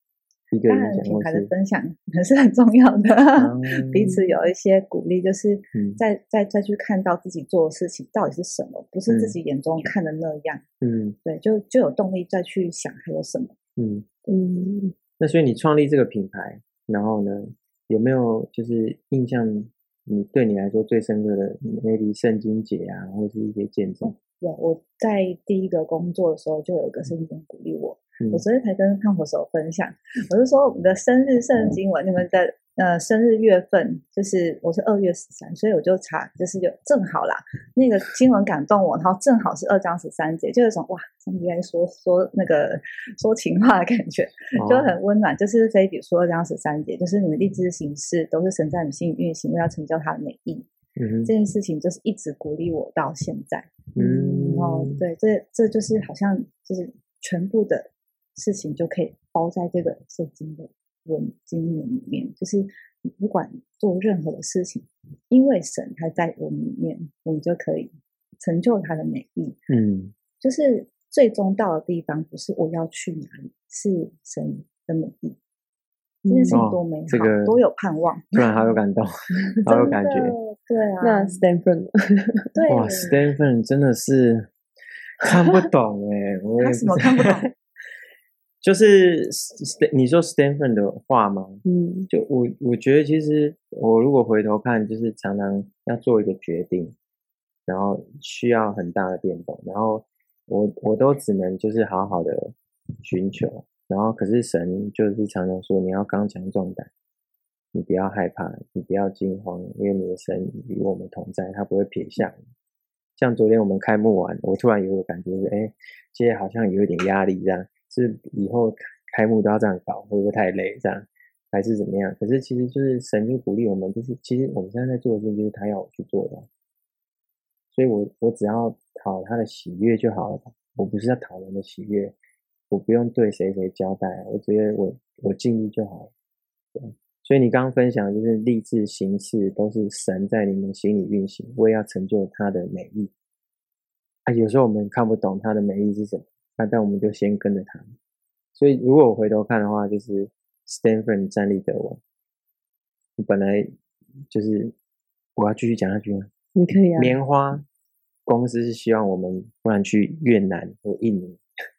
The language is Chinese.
一个当影然，响品或牌的是分享也是很重要的， 彼嗯此有一些鼓励，就是嗯再再再去看到自己做的事情到底是什么，不是自嗯己眼中看的那样。嗯对，就就有动力再去想还有什么。嗯？嗯，那所以你创立这个品牌，然后呢，有没有就是印象你对你来说最深刻的，maybe 圣经节啊，或是一些见证？有我在第一个工作的时候，就有一个圣经鼓励我，嗯我昨天才跟胖火手分享，我就说我们的生嗯日圣经文，你们的呃生日月份就是我是二月十三，所以我就查，就是有正好啦，那个经文感动我，然后正好是二章十三节，就有一种哇，上帝在说说那个说情话的感觉，就哦很温暖。就是菲比说二章十三节，就是你们立志行事都是神在你心里运行，为要成就他的美意。嗯这件事情就是一直鼓励我到现在。嗯然后对，这这就是好像就是全部的事情就可以包在这个圣经的文经文里面，就是你不管做任何的事情，因为神他在我们里面，我们就可以成就他的美意。嗯就是最终到的地方，不是我要去哪里，是神的美意。这件事哦情多美好，这个多有盼望，突然好有感动，好有 真感觉。的对啊，那 Stanford 呢对哇，Stephen 真的是看不懂哎、我也他不什么知看不懂道？就是 St- 你说 Stephen 的话吗？嗯就我我觉得，其实我如果回头看，就是常常要做一个决定，然后需要很大的变动，然后我我都只能就是好好的寻求，然后可是神就是常常说你要刚强壮胆，你不要害怕，你不要惊慌，因为你的神与我们同在，他不会撇下你。像昨天我们开幕完，我突然有一个感觉是，哎，今天好像有一点压力，这样是以后开幕都要这样搞，会不会太累？这样还是怎么样？可是其实就是神就鼓励我们，就是其实我们现在在做的事情就是他要我去做的啊，所以我我只要讨他的喜悦就好了，我不是要讨人的喜悦，我不用对谁谁交代啊，我觉得我我尽力就好了。对，所以你刚刚分享的就是立志行事都是神在你们心里运行，我也要成就他的美意。啊，有时候我们看不懂他的美意是什么，那、但我们就先跟着他。所以如果我回头看的话，就是 Stanford 站立得稳。我本来就是我要继续讲下去吗？你可以啊，棉花公司是希望我们不然去越南或印尼，